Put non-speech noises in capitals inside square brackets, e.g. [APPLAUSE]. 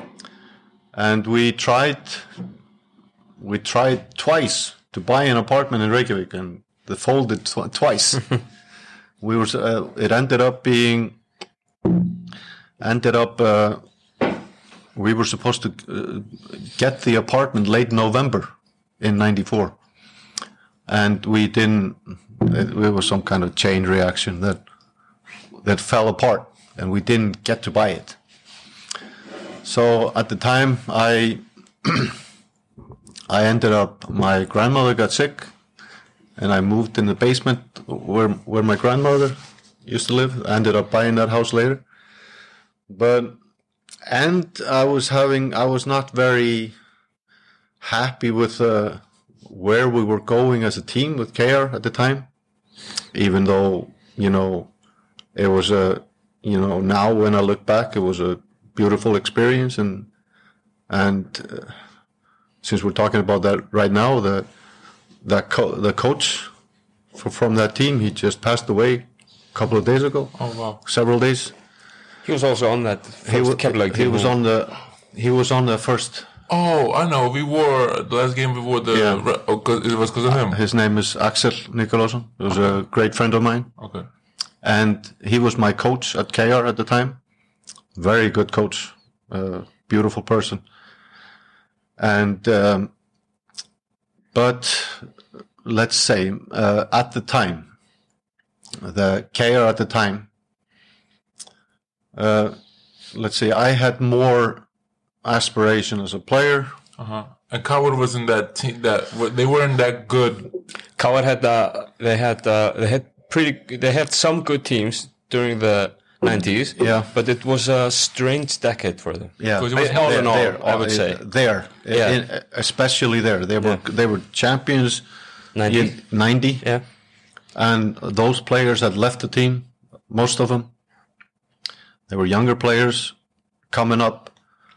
and we tried we tried twice to buy an apartment in Reykjavik, and they folded tw- twice. [LAUGHS] we were uh, it ended up being ended up. Uh, we were supposed to uh, get the apartment late November in '94 and we didn't. It, it was some kind of chain reaction that that fell apart, and we didn't get to buy it. So at the time, I [CLEARS THROAT] I ended up. My grandmother got sick, and I moved in the basement where where my grandmother used to live. I ended up buying that house later, but and I was having. I was not very happy with. Uh, where we were going as a team with KR at the time, even though, you know, it was a, you know, now when I look back, it was a beautiful experience. And, and uh, since we're talking about that right now, the, that co- the coach for, from that team, he just passed away a couple of days ago, Oh, wow. several days. He was also on that He, first wa- Keflavík he was on the, he was on the first, Oh, I know. We wore the last game. We wore the. Yeah. Oh, 'cause it was because of him. his name is Axel Nikulásson. He was a great friend of mine. Okay. and he was my coach at KR at the time. Very good coach, uh, beautiful person. And um, but let's say uh, at the time, the KR at the time, uh, let's say I had more aspiration as a player. Uh huh. And KR wasn't that team. That they weren't that good. KR had uh, they had uh, they had pretty they had some good teams during the 90s. Yeah. But it was a strange decade for them. Yeah, Because it was all There- in all, there, I would uh, say. there, Yeah. in- especially there, they were they were champions 90. in ninety. Yeah. and those players that left the team, most of them, they were younger players coming up,